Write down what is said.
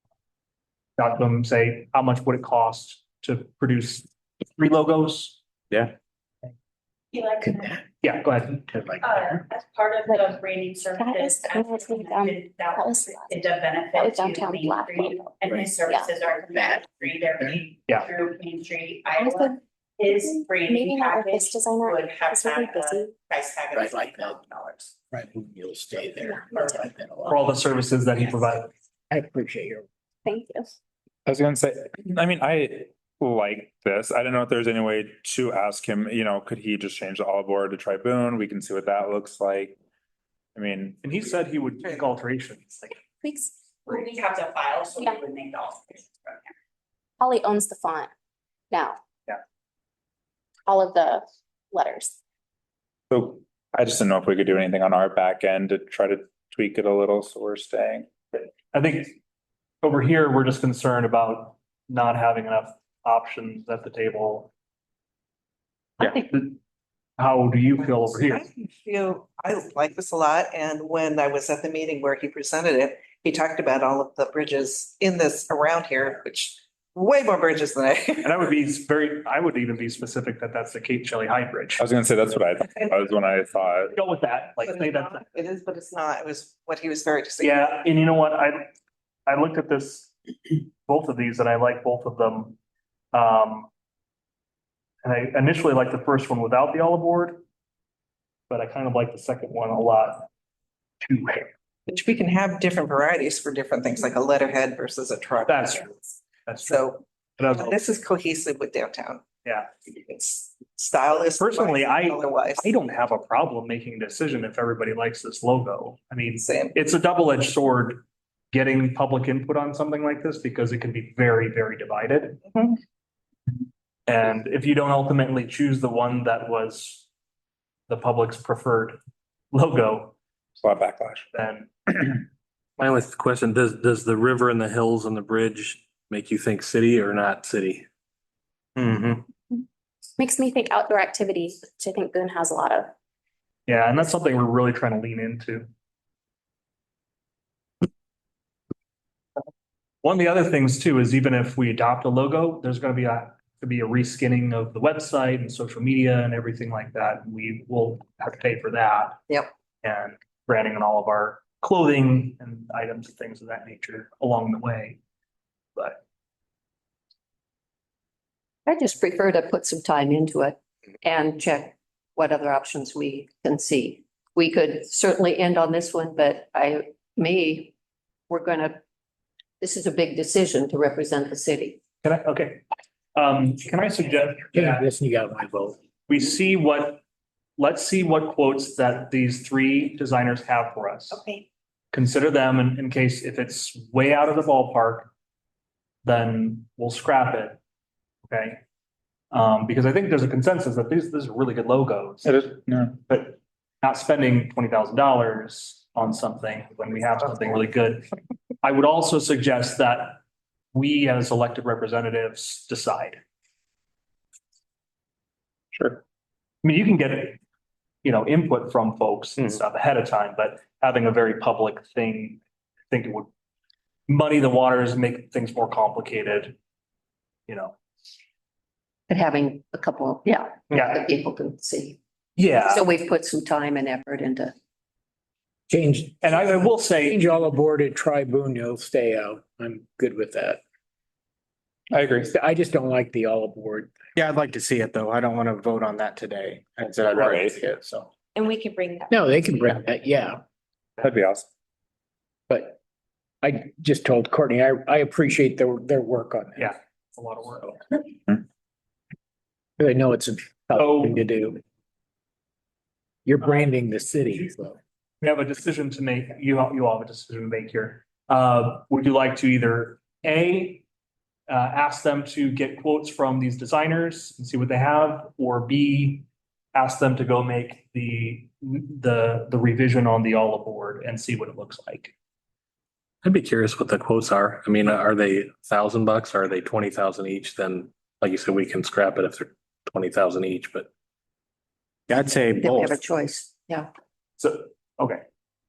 Got to them, say, how much would it cost to produce three logos? You like that, Yeah, go ahead. uh, as part of the branding services. That was- that was like, um, That that was was- the benefit. that was to downtown Main Black Street, Lake. And his services are from Main Street, they're made Yeah. through Main Street, I was Iowa. like, His maybe branding not with package this designer, would have it's really had a busy. price tag of Right, like twenty that. thousand dollars. Right, who you'll stay there. Yeah, me too. For all the services that he provided. I appreciate your. Thank you. I was gonna say, I mean, I like this. I don't know if there's any way to ask him, you know, could he just change the olive oil to triboon? We can see what that looks like. I mean, And he said he would make alterations. Thanks. We have to file, so Yeah. we would make the alterations from there. Holly owns the font now. Yeah. All of the letters. so I just didn't know if we could do anything on our back end to try to tweak it a little, so we're staying. I think over here, we're just concerned about not having enough options at the table. I Yeah. think that, how do you feel over here? I Feel, I like this a lot, and when I was at the meeting where he presented it, he talked about all of the bridges in this around here, which way more bridges than I. And I would be very, I would even be specific that that's the Cape Shelley High Bridge. I was gonna say, that's what I, thought. that was when I thought. Go with that, like, But say it's that's. not. It is, but it's not. It was what he was very. distinct. Yeah, and you know what, I, I looked at this, both of these, and I like both of them. Um. And I initially liked the first one without the olive board. But I kind of like the second one a lot. Too, Which we can have different varieties for different things, like a letterhead versus a truck. That's true. that's true. So And I was- this is cohesive with downtown. Yeah. It's stylist. Personally, I- Otherwise. I don't have a problem making a decision if everybody likes this logo. I mean, Same. it's a double-edged sword. Getting public input on something like this because it can be very, very divided. Mhm. And if you don't ultimately choose the one that was the public's preferred logo, It's a lot of backlash. then My only question, does, does the river and the hills and the bridge make you think city or not city? Mm-hmm. Makes me think outdoor activity, which I think Boone has a lot of. yeah, and that's something we're really trying to lean into. One of the other things too is even if we adopt a logo, there's gonna be a, to be a reskinning of the website and social media and everything like that. We will have to pay for that. Yep. And branding and all of our clothing and items and things of that nature along the way. I just prefer to put some time into it and check what other options we can see. We could certainly end on this one, but I, me, we're gonna, this is a big decision to represent the city. Can I, okay, um, can I suggest? Yeah, this, you got my vote. we see what, let's see what quotes that these three designers have for us. Okay. Consider them in, in case if it's way out of the ballpark, then we'll scrap it. Okay? Um, because I think there's a consensus that these, these are really good logos, It is, no. but not spending twenty thousand dollars on something when we have something really good. I would also suggest that we as elected representatives decide. Sure. I mean, you can get, you know, input from folks and Mhm. stuff ahead of time, but having a very public thing, I think it would muddy the waters, make things more complicated. You know, But having a couple, yeah, yeah, that people can see. yeah. So we've put some time and effort into. Change, And I I will say, change all aboard at Tribune, you'll stay out. I'm good with that. I agree. I just don't like the all aboard. Yeah, I'd like to see it though. I don't want to vote on that today. I said I'd rather Right. see it, so. And we can bring that. No, they can bring that, yeah, That'd be awesome. but I just told Courtney, I, I appreciate their, their work on that. Yeah. it's a lot of work. I know it's a Oh. tough thing to do. You're branding the city, so. We have a decision to make. You, all- you all have a decision to make here. Uh, would you like to either A, uh, ask them to get quotes from these designers and see what they have, or B, ask them to go make the, the, the revision on the all aboard and see what it looks like? I'd be curious what the quotes are. I mean, are they thousand bucks? Are they twenty thousand each? Then, like you said, we can scrap it if they're twenty thousand each, but I'd say Then we both. have a choice, yeah. So, okay.